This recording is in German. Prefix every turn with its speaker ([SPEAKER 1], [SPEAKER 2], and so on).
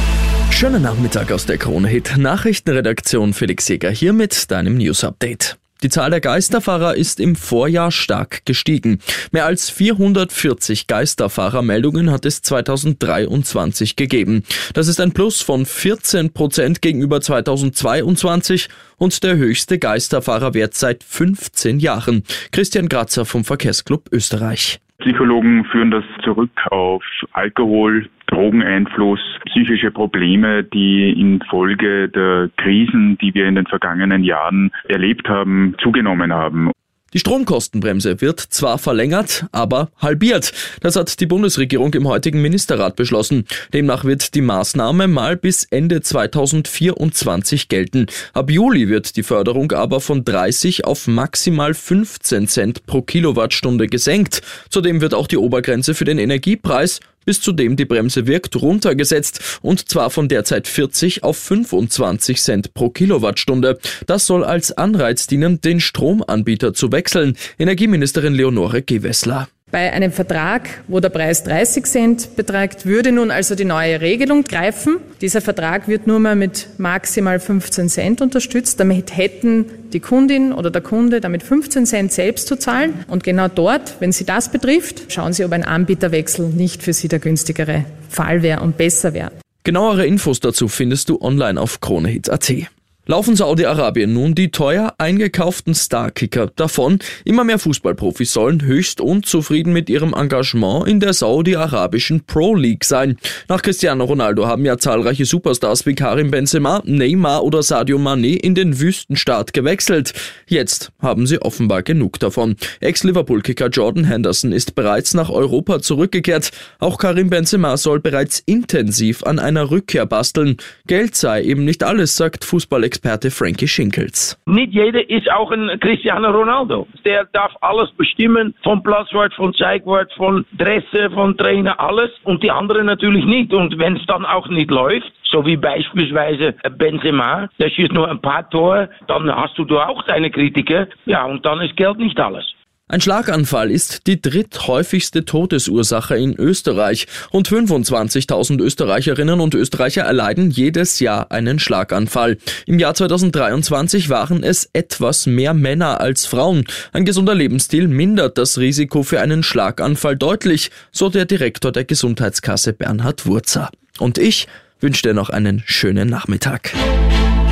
[SPEAKER 1] Schönen Nachmittag aus der Krone-Hit. Nachrichtenredaktion Felix Jäger hier mit deinem News-Update. Die Zahl der Geisterfahrer ist im Vorjahr stark gestiegen. Mehr als 440 Geisterfahrermeldungen hat es 2023 gegeben. Das ist ein Plus von 14 Prozent gegenüber 2022 und der höchste Geisterfahrerwert seit 15 Jahren. Christian Grazer vom Verkehrsclub Österreich.
[SPEAKER 2] Psychologen führen das zurück auf Alkohol, Drogeneinfluss, psychische Probleme, die infolge der Krisen, die wir in den vergangenen Jahren erlebt haben, zugenommen haben.
[SPEAKER 1] Die Stromkostenbremse wird zwar verlängert, aber halbiert. Das hat die Bundesregierung im heutigen Ministerrat beschlossen. Demnach wird die Maßnahme mal bis Ende 2024 gelten. Ab Juli wird die Förderung aber von 30 auf maximal 15 Cent pro Kilowattstunde gesenkt. Zudem wird auch die Obergrenze für den Energiepreis bis zu dem die Bremse wirkt, runtergesetzt und zwar von derzeit 40 auf 25 Cent pro Kilowattstunde. Das soll als Anreiz dienen, den Stromanbieter zu wechseln. Energieministerin Leonore Gewessler.
[SPEAKER 3] Bei einem Vertrag, wo der Preis 30 Cent beträgt, würde nun also die neue Regelung greifen. Dieser Vertrag wird nur mal mit maximal 15 Cent unterstützt. Damit hätten die Kundin oder der Kunde damit 15 Cent selbst zu zahlen. Und genau dort, wenn Sie das betrifft, schauen Sie, ob ein Anbieterwechsel nicht für Sie der günstigere Fall wäre und besser wäre.
[SPEAKER 1] Genauere Infos dazu findest du online auf kronehit.at laufen Saudi-Arabien nun die teuer eingekauften Starkicker davon. Immer mehr Fußballprofis sollen höchst unzufrieden mit ihrem Engagement in der saudi-arabischen Pro League sein. Nach Cristiano Ronaldo haben ja zahlreiche Superstars wie Karim Benzema, Neymar oder Sadio Mané in den Wüstenstaat gewechselt. Jetzt haben sie offenbar genug davon. Ex-Liverpool-Kicker Jordan Henderson ist bereits nach Europa zurückgekehrt. Auch Karim Benzema soll bereits intensiv an einer Rückkehr basteln. Geld sei eben nicht alles, sagt Fußballexperte Experte Frankie Schinkels.
[SPEAKER 4] Nicht jeder ist auch ein Cristiano Ronaldo. Der darf alles bestimmen, vom Platzwart, von Zeigwart, von Dresse, von Trainer, alles. Und die anderen natürlich nicht. Und wenn es dann auch nicht läuft, so wie beispielsweise Benzema, der schießt nur ein paar Tore, dann hast du da auch deine Kritiker. Ja, und dann ist Geld nicht alles.
[SPEAKER 1] Ein Schlaganfall ist die dritthäufigste Todesursache in Österreich. Rund 25.000 Österreicherinnen und Österreicher erleiden jedes Jahr einen Schlaganfall. Im Jahr 2023 waren es etwas mehr Männer als Frauen. Ein gesunder Lebensstil mindert das Risiko für einen Schlaganfall deutlich, so der Direktor der Gesundheitskasse Bernhard Wurzer. Und ich wünsche dir noch einen schönen Nachmittag.